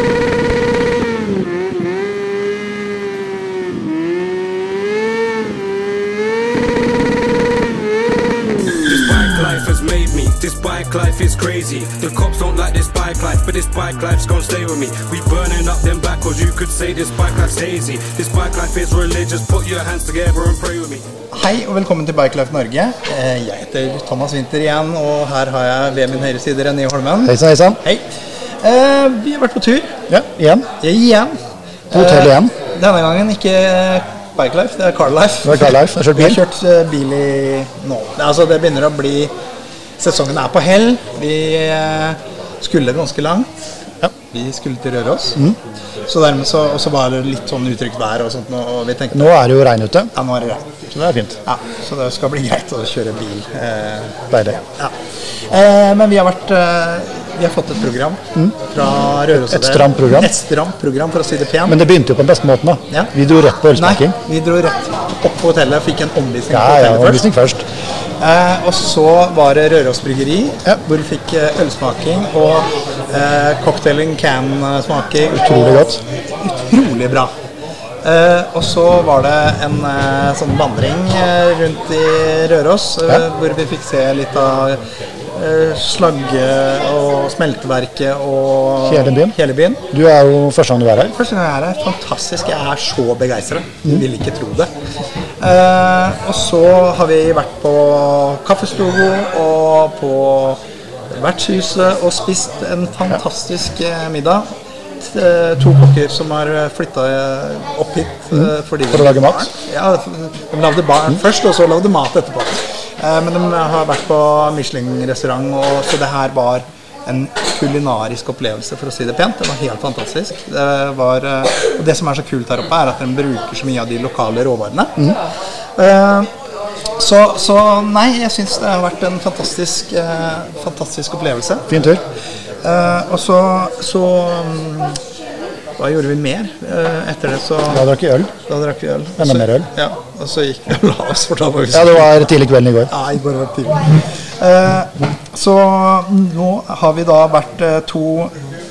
This bike life has made me. This bike life is crazy. The cops don't like this bike life, but this bike life's gonna stay with me. We burning up them backwards. You could say this bike life's hazy. This bike life is religious. Put your hands together and pray with me. Hei og velkommen til Bikelife Norge. Eh, Jeg heter Thomas Winther igjen, og her har jeg ved min høyre side René Holmen. Hei sann, hei sann. Hei. Eh, Vi har vært på tur Ja, igjen. igjen. På hotellet igjen. Eh, Denne gangen ikke Bikelife, det er Carlife. Det var Carl Leif. Jeg har kjørt Vi har bil. kjørt eh, bil i nå. Det er Altså, det begynner å bli Sesongen er på hell. Vi eh, skulle ganske langt. Ja. Mm. Vi skulle til Røros. Så dermed så, og så var det litt sånn utrygt vær og sånt, og vi tenkte Nå er det jo regn ute, ja, nå er det regn. så det er fint. Ja, så det skal bli greit å kjøre bil. Eh, Deilig. ja. eh, men vi har vært eh, Vi har fått et program fra Røros. Mm. Et- et stramt program. Et stramt program, for å si det pent. Men det begynte jo på den beste måten, Ja. da. Vi dro rett på Nei, ølsmaking. vi dro rett opp på hotellet, fikk en omvisning Ja, på ja, hotellet først. omvisning først. Eh, og så var det Røros Bryggeri, Ja. hvor vi fikk eh, ølsmaking og eh, cocktailen can-smaking. Utrolig godt. Utrolig bra. Eh, og så var det en eh, sånn vandring eh, rundt i Røros, eh, Ja. hvor vi fikk se litt av eh, slagget og smelteverket og Hele byen. Hele byen. Du er jo første gang du er her. Første gang jeg er her. Fantastisk. Jeg er så begeistra. Du vil ikke tro det. Eh, og så har vi vært på Kaffestogo og på Vertshuset og spist en fantastisk eh, middag. T- eh, To kokker som har flytta opp hit eh, fordi For å lage mat? Ja, de lagde barn først, og så lagde mat etterpå. Eh, Men de har vært på Michelin-restaurant, og- så det her var en kulinarisk opplevelse, for å si det pent. Det var helt fantastisk. Det, var, eh, og det som er så kult her oppe, er at de bruker så mye av de lokale råvarene. Mm. Eh, Så, så nei, jeg syns det har vært en fantastisk, eh, fantastisk opplevelse. Fin tur. Eh, Og så, så mm, Hva gjorde vi mer? Eh, Etter det så Da drakk vi øl. da drakk vi øl. Enda Så- mer øl. Ja, og så gikk vi og la oss, for da var vi sånn, Ja, det var tidlig kvelden i går. Nei, bare vært tidlig. Eh, så nå har vi da vært eh, to,